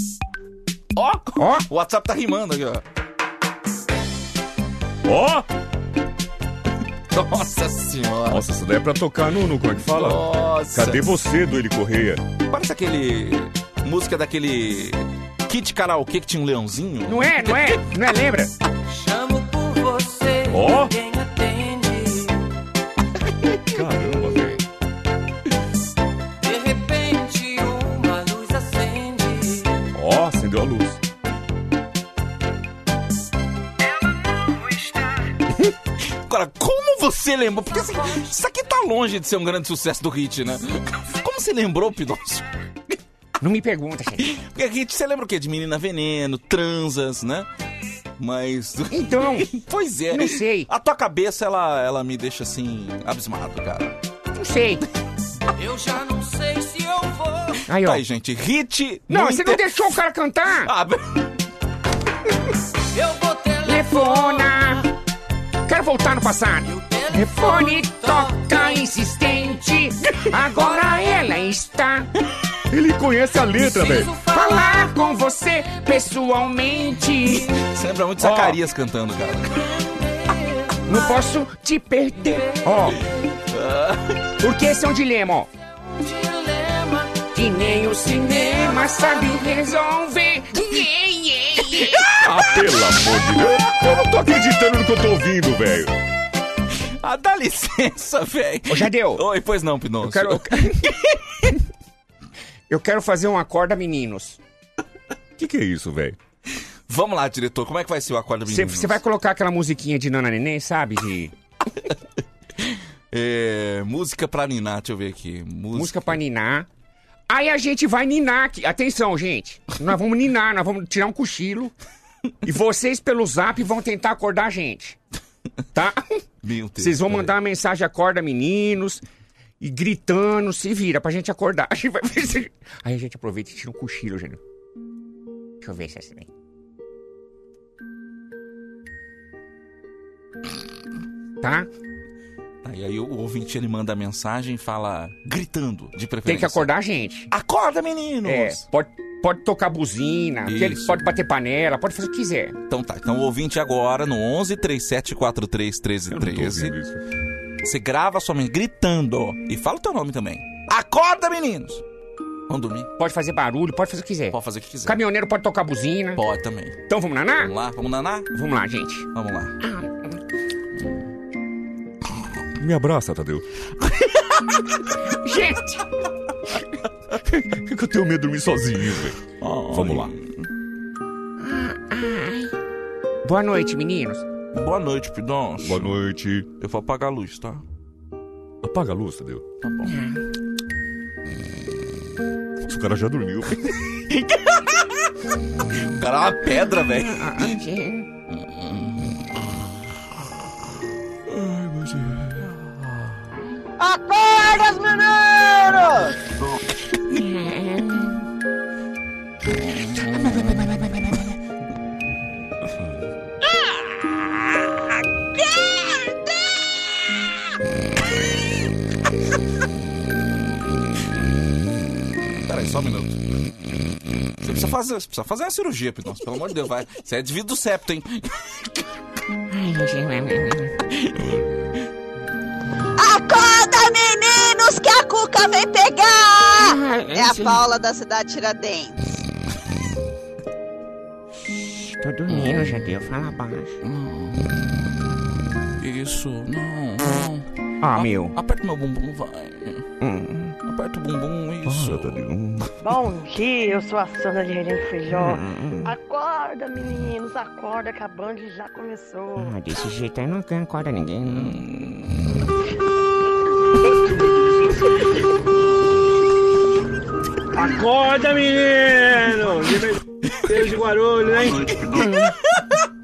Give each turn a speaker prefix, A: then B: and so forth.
A: Ó,
B: Ó.
A: o WhatsApp tá rimando aqui, ó.
C: Ó!
A: Nossa senhora.
C: Nossa, isso daí é pra tocar no, no como é que fala?
A: Nossa.
C: Cadê você, do Eli Correia?
A: Parece aquele. Música daquele. Kit karaokê que tinha um leãozinho.
B: Não é, não é, não é, lembra?
D: Chamo por você,
C: Ó.
D: ninguém atende.
C: Caramba, velho.
D: De repente, uma luz acende.
C: Ó, acendeu a luz.
A: Agora, como você lembrou? Porque assim, isso aqui tá longe de ser um grande sucesso do Hit, né? Como você lembrou, Pidoncio?
B: Não me pergunta, gente.
A: Porque Hit, você lembra o quê? De Menina Veneno, Transas, né? Mas.
B: Então,
A: Pois é.
B: Não sei.
A: A tua cabeça, ela, ela me deixa assim, abismado, cara.
B: não sei.
D: Eu já não sei se eu vou.
B: Aí,
A: Tá
B: ó.
A: aí, gente. Hit.
B: Não,
A: no
B: você não
A: inter-
B: deixou o cara cantar.
A: Ah,
D: Eu vou telefonar.
B: Telefona. Quero voltar no passado.
D: E o
B: Telefone toca insistente. Agora ela está.
C: Ele conhece a letra, velho.
D: Preciso falar.
B: Falar com você pessoalmente.
A: você lembra muito Zacarias cantando, cara.
B: Não posso te perder. Ó. Porque esse é um dilema, ó.
D: Um dilema.
B: Que nem o cinema sabe resolver. Yeah, yeah.
C: Ah, pelo amor de Deus. Eu não tô acreditando no que eu tô ouvindo, velho.
A: Ah, dá licença, velho.
B: Ô, Jadeu.
A: Oi, pois não, Pidoncio.
B: Eu quero. Eu quero fazer um acorda, meninos.
C: O que, que é isso, velho?
A: Vamos lá, diretor. Como é que vai ser o acordo Meninos?
B: Você vai colocar aquela musiquinha de Nana Neném, sabe? De
A: É, música pra ninar, deixa eu ver aqui. Música,
B: música pra ninar. Aí a gente vai ninar aqui. Atenção, gente. Nós vamos ninar, nós vamos tirar um cochilo. E vocês, pelo zap, vão tentar acordar a gente. Tá?
A: Meu Deus,
B: Vocês vão
A: peraí.
B: mandar uma mensagem, acorda, meninos. E gritando, se vira pra gente acordar. A gente vai ver se- Aí a gente aproveita e tira um cochilo, gente. Deixa eu ver se é assim. Tá?
A: Tá, E aí o ouvinte ele manda a mensagem e fala gritando, de preferência.
B: Tem que acordar a gente.
A: Acorda, meninos!
B: É, pode, pode tocar buzina, que ele
A: Isso.
B: pode bater panela, pode fazer o que quiser.
A: Então tá, então o ouvinte agora no 11 37 43 13
C: Eu não tô
A: 13.
C: ouvindo isso.
A: Você grava sua mensagem gritando ó, e fala o teu nome também. Acorda, meninos! Vamos dormir.
B: Pode fazer barulho, pode fazer o que quiser.
A: Pode fazer o que quiser.
B: Caminhoneiro pode tocar buzina.
A: Pode também.
B: Então vamos naná?
A: Vamos lá, vamos naná?
B: Vamos lá, gente.
A: Vamos lá.
C: Me abraça, Tadeu.
B: Gente!
C: É que eu tenho medo de dormir sozinho, velho. Vamos lá.
B: Boa noite, meninos.
A: Boa noite, Pidoncio.
C: Boa noite.
A: Eu vou apagar a luz, tá?
C: Apaga a luz, Tadeu.
A: Tá bom.
C: Nossa, o É. cara já dormiu.
A: O cara é uma pedra, velho.
B: Ah,
E: Acorda, meninos!
A: Peraí,
B: Hum,
A: só um minuto. Você precisa fazer, você precisa fazer uma cirurgia, Pitons. Pelo amor de Deus, vai. Você é devido do septo, hein?
F: Acorda, meninos, que a Cuca vem pegar!
B: Ah,
F: É a Paula da cidade Tiradentes.
B: Tô dormindo, Jadeu, fala baixo.
A: Isso, não, não.
B: Ah, meu. Hum.
A: Aperta meu bumbum, vai. Aperta o bumbum, isso.
G: Bom dia, eu sou a Sandra de Relém Feijó. Acorda, meninos, acorda que a Band já começou.
B: Ah, desse jeito aí não acorda ninguém. não.
H: Acorda, menino! Deus de Guarulhos, hein?